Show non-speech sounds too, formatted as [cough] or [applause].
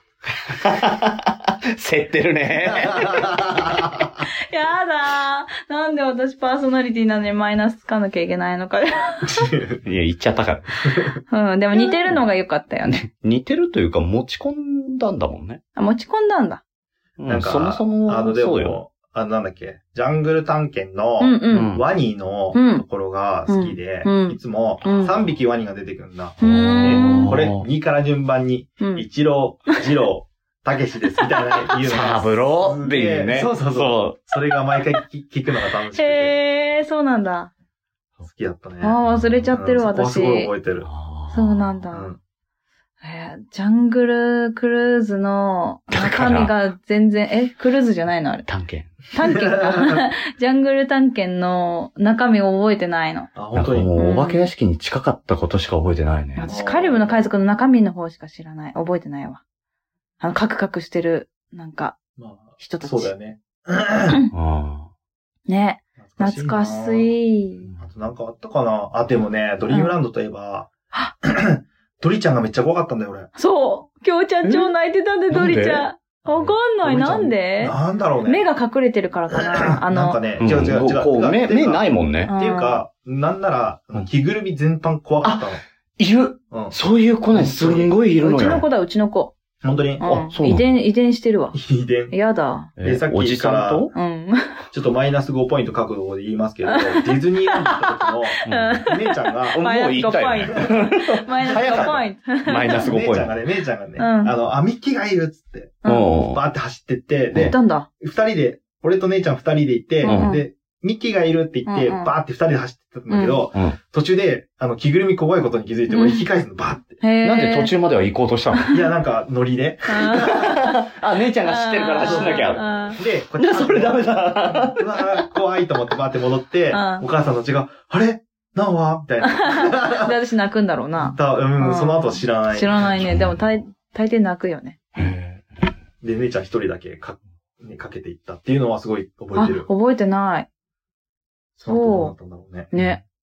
競ってるね。やだー。なんで私パーソナリティなのにマイナスつかなきゃいけないのか。 [laughs] いや、言っちゃったから。うん、でも似てるのが良かったよね。似てるというか持ち込んだんだもんね。あ持ち込んだんだ。うんなんか、そもそも、あの、でそうよ。も、あの、なんだっけ、ジャングル探検のうんうん。ワニのうんところが好きでうんうん、いつもうん3匹ワニが出てくるんだ。うーんでこれ、2から順番に、うん一郎、二郎、たけしです、みたいな言うのサ [laughs] が、ブローっていうね。すげえそうそうそうそそれが毎回聞聞くのが楽しくて、へえ、そうなんだ。好きだったね。ああ、忘れちゃってるうんそこは私す。ごい覚えてる。うそうなんうだん。えージャングルクルーズのだか中ら身が全然、え、クルーズじゃないのあれ。探検。探検 [laughs] か。ジャングル探検の中身を覚えてないの。あ、な本んか当に。もう、お化け屋敷に近かったことしか覚えてないね。私、カリブの海賊の中身の方しか知らない。覚えてないわ。あの、カクカクしてる、なんか、ま人あ、たち。そうだよね。うんね。な懐かしい。あとなんかあったかなあ、でもね、ドリームランドといえば、 [clears throat] 鳥ちゃんがめっちゃ怖かったんだよ、俺。そう京ちゃん超泣いてたんで、えドリちゃん。わかんない。ドリちゃなんんでなんだろうね。目が隠れてるからか [coughs] な。あなんかの、ね、うん違う違う違う。こう、目、目ないいもんね。んっていうか、なんならうん、着ぐるみ全般怖かったいるの。うん。そういう子ね、すんごいいるうのちの子よ。だ、うちの子。本当にう、。あそうんな遺の伝、遺伝してるわ。 [laughs] 遺伝。やだ。えさっきおじさんとうん。ちょっとマイナス5ポイント角度で言います [laughs] けど、ディズニーランド行ったうん時の、姉ちゃんが、もう言いたいね [laughs] マイナス5ポイント。 [laughs] マイナス5ポ [laughs] 姉イちンゃんがね、姉ちゃんがね、うんあの、網木がいるっつって、マイナス五ポイントうんト。バーって走ってって、言でっ、たんだ。二人で、俺と姉ちゃん二人で行って、うんで、ミッキーがいるって言って、うんうんバーって二人で走ってったんだけど、うんうん途中で、あの、着ぐるみ怖いことに気づいて、うん俺引き返すの、バーって。へえ。なんで途中までは行こうとしたのいや、なんか、ノリで。 [laughs] あ、姉ちゃんが知ってるから走んなきゃ。ゃ。で、こうやっな、てそれダメだ。うわー怖いと思って、バーって戻って、うおん母さんの血が、あれなわみたいな。で、私泣くんだろうな。だうん、うんその後知らない。知らないね。でも大、大抵泣くよね。へで、姉ちゃん一人だけか、ね、かけていったっていうのはすごい覚えあてる、。覚えてない。その後どうなったんだろうね。えね。。